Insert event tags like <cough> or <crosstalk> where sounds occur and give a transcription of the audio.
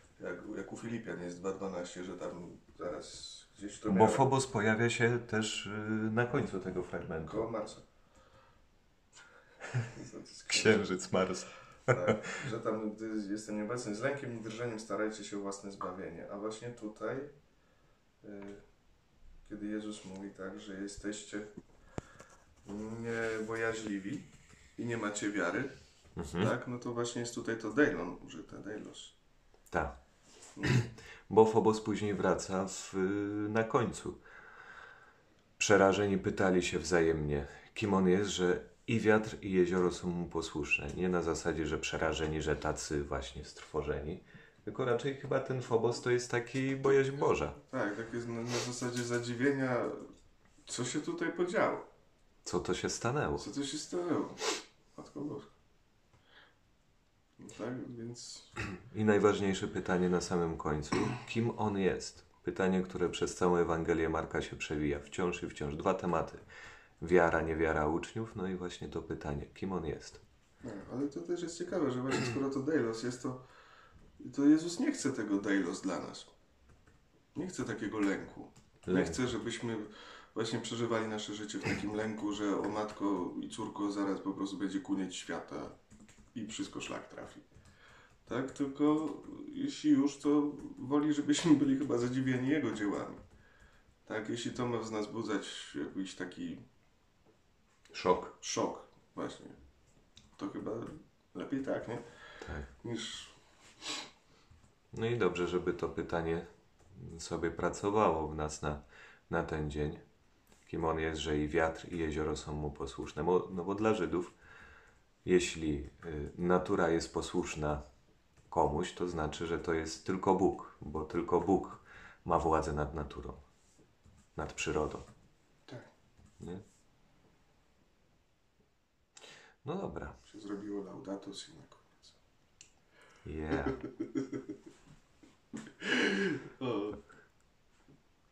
Jak, jak u Filipian jest 2.12, że tam zaraz gdzieś to Bo miałem. Phobos pojawia się też yy, na końcu tego fragmentu. Koło Marsa. <laughs> Księżyc Mars. Tak, że tam, gdy jestem nieobecny, z lękiem i drżeniem starajcie się o własne zbawienie. A właśnie tutaj, y, kiedy Jezus mówi tak, że jesteście niebojaźliwi i nie macie wiary, Mhm. tak, no to właśnie jest tutaj to deilon użyte, deilos. Tak. Bo Phobos później wraca w, na końcu. Przerażeni pytali się wzajemnie, kim on jest, że i wiatr, i jezioro są mu posłuszne. Nie na zasadzie, że przerażeni, że tacy właśnie strwożeni, tylko raczej chyba ten Phobos to jest taki bojaźń Boża. Tak, tak jest na, na zasadzie zadziwienia, co się tutaj podziało, Co to się stanęło? co to się stało. Matko Boska. Tak, więc I najważniejsze pytanie na samym końcu, kim on jest? Pytanie, które przez całą Ewangelię Marka się przewija. Wciąż i wciąż dwa tematy. Wiara, niewiara uczniów, no i właśnie to pytanie, kim on jest? No, ale to też jest ciekawe, że właśnie skoro to Deilos jest, to, to Jezus nie chce tego Deilos dla nas. Nie chce takiego lęku. Nie Lęk. chce, żebyśmy właśnie przeżywali nasze życie w takim lęku, że o matko i córko zaraz po prostu będzie kunieć świata i wszystko szlak trafi. Tak? Tylko jeśli już, to woli, żebyśmy byli chyba zadziwieni Jego dziełami. Tak? Jeśli to ma w nas budzać jakiś taki Szok. szok właśnie, to chyba lepiej tak, nie? Tak. Niż No i dobrze, żeby to pytanie sobie pracowało w nas na, na ten dzień. Kim on jest, że i wiatr, i jezioro są mu posłuszne. Bo, no bo dla Żydów, jeśli y, natura jest posłuszna komuś, to znaczy, że to jest tylko Bóg, bo tylko Bóg ma władzę nad naturą, nad przyrodą. tak, Nie? No dobra. się zrobiło laudatus i na koniec. Yeah. <laughs> O.